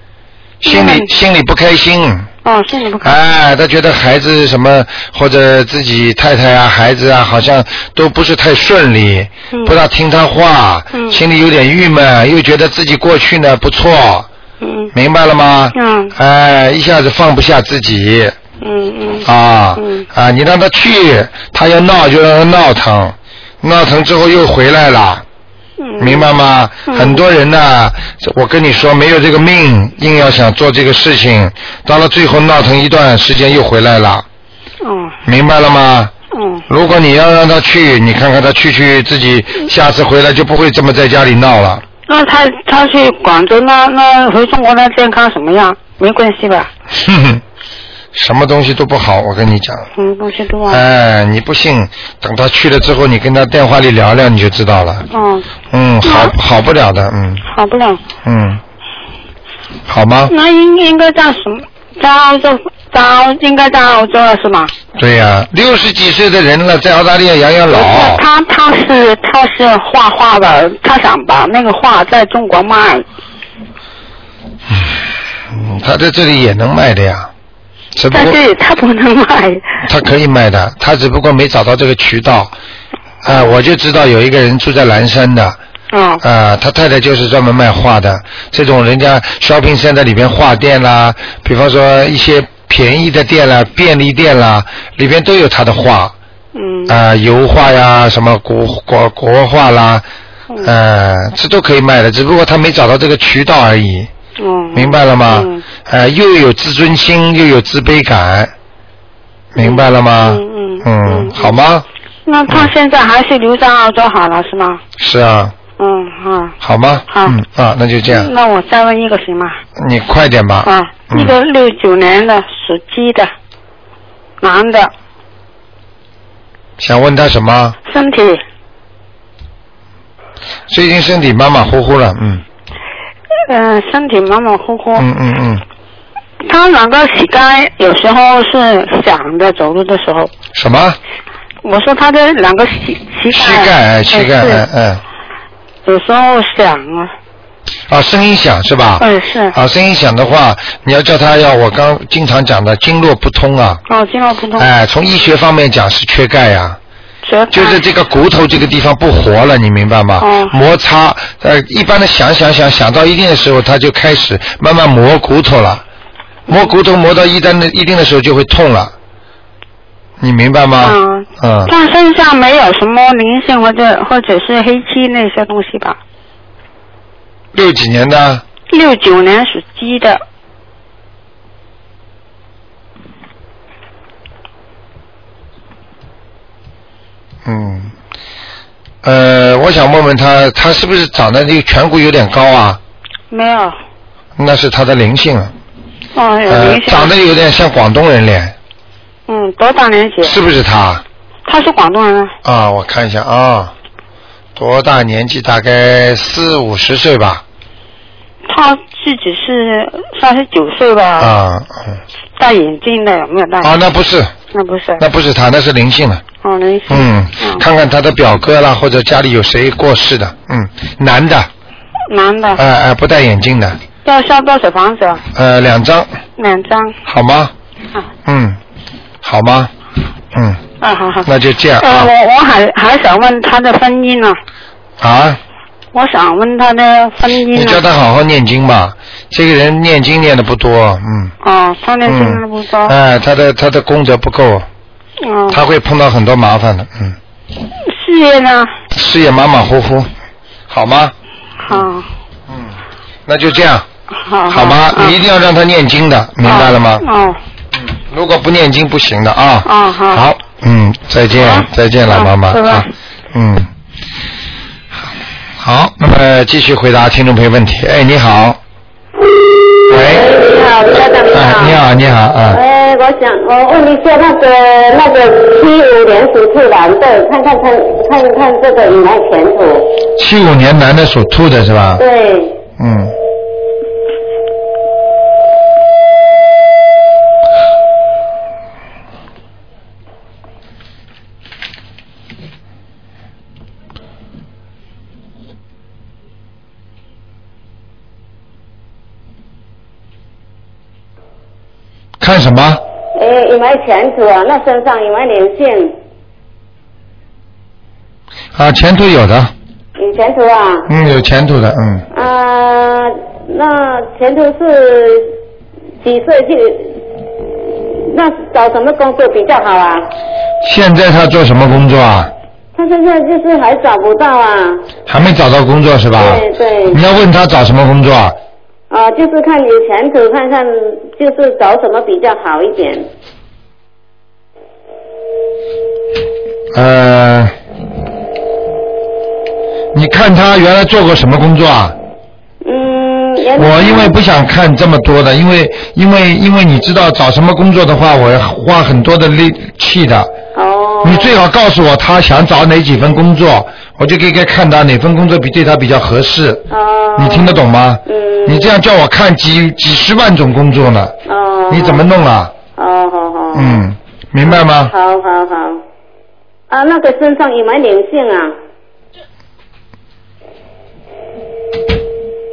心郁里闷心里不开心，哦，现在不可以。哎、他觉得孩子什么或者自己太太啊、孩子啊，好像都不是太顺利，嗯不大听他话，嗯心里有点郁闷，又觉得自己过去呢不错，嗯明白了吗？嗯哎、一下子放不下自己，嗯嗯。啊、嗯啊！你让他去，他要闹就让他闹腾，闹腾之后又回来了，嗯明白吗？嗯很多人呢，我跟你说没有这个命，硬要想做这个事情，到了最后闹腾一段时间又回来了，哦明白了吗？嗯如果你要让他去，你看看他去去自己，下次回来就不会这么在家里闹 了。那他他去广州，那那回中国的健康什么样？没关系吧？哼哼，什么东西都不好，我跟你讲。嗯，不是多啊。哎，你不信，等他去了之后，你跟他电话里聊聊，你就知道了。嗯，嗯，好啊好不了的，嗯好不了。嗯，好吗？那应应该在什么？在澳洲，在澳应该在澳洲了是吗？对呀、六十几岁的人了，在澳大利亚养养老不是，嗯他他是他是画画的，他想把那个画在中国卖。呃嗯他在这里也能卖的呀，只不但过是他不能卖。他可以卖的，他只不过没找到这个渠道。啊、我就知道有一个人住在蓝山的，啊、嗯他太太就是专门卖画的，这种人家 shopping center 里边画店啦，比方说一些便宜的店啦、便利店啦，里边都有他的画。嗯啊、油画呀，什么国国国画啦，嗯呃，这都可以卖的，只不过他没找到这个渠道而已，嗯，明白了吗？嗯呃，又有自尊心，又有自卑感，明白了吗？嗯嗯嗯好吗？那他现在还是留在澳洲好了是吗？是啊，嗯啊。好吗？好嗯啊，那就这样，那我再问一个行吗？你快点吧。啊，嗯一个六九年的属鸡的男的，想问他什么？身体最近身体马马虎虎了，嗯嗯、呃身体马马虎虎，嗯嗯嗯，他两个膝盖有时候是响的，走路的时候。什么？我说他的两个膝膝膝盖盖，哎呃膝盖，是嗯嗯，有时候响啊，啊，声音响是吧？嗯是，啊，声音响的话，你要叫他要我刚经常讲的经络不通啊，哦经络不通，哎，从医学方面讲是缺钙呀、舌苔就是这个骨头这个地方不活了，你明白吗？哦摩擦，呃，一般的想想想想到一定的时候，它就开始慢慢磨骨头了，磨骨头磨到一定的一定的时候就会痛了，你明白吗？嗯嗯，他身上没有什么灵性或者或者是黑漆那些东西吧？六几年的，六九年属鸡的，嗯，呃，我想问问他，他是不是长得这个颧骨有点高啊？没有，那是他的灵性啊了。哦有呃，灵性，长得有点像广东人脸，嗯多大年纪？是不是他？他是广东人啊，啊，我看一下啊，多大年纪？大概四五十岁吧。他自己是三十九岁吧，啊，嗯戴眼镜的有没有戴？啊，那不是，那不是，那不是他，那是灵性了。哦灵性，嗯，嗯看看他的表哥啦，或者家里有谁过世的，嗯，男的，男的哎、，哎、不戴眼镜的，要烧多少房子啊？呃，两张，两张好吗？啊，嗯，好吗？嗯，啊，好好。那就这样呃，啊我我还还想问他的婚姻啊，啊！我想问他的婚你姻叫啊。他好好念经吧，这个人念经念的不多，嗯，哦，他那现在嗯不，高。哎，他的他的功德不够，嗯。他会碰到很多麻烦的，嗯，事业呢？事业马马虎虎，好吗？好。嗯，那就这样，好。好吗？嗯你一定要让他念经的，明白了吗？哦。如果不念经不行的啊。哦好好，嗯，再见好，再见，老好妈妈拜拜啊，嗯。好，那么继续回答听众朋友问题。哎，你好。喂。你好，台长你哎，好。你。好，你好，啊。哎，我想我问一下那个那个七五年属兔男的，看看看看看这个有没有前途？七五年男的属兔的是吧？对，嗯。看什么？哎，有没有前途啊？那身上有没有灵性？啊，前途有的，有前途啊？嗯，有前途的，嗯。啊、那前途是几岁就？那找什么工作比较好啊？现在他做什么工作啊？他现在就是还找不到啊。还没找到工作是吧？对对你。要问他找什么工作啊？啊、就是看有前途，看看就是找什么比较好一点。呃，你看他原来做过什么工作啊？嗯，原来我因为不想看这么多的，因为因为因为你知道找什么工作的话，我要花很多的力气的。哦，你最好告诉我他想找哪几份工作，我就可以看他哪份工作比对他比较合适。哦，你听得懂吗？嗯，你这样叫我看几几十万种工作呢，哦，你怎么弄啊？哦，好好，，嗯，明白吗？好好好，啊，那个身上有没有灵性啊？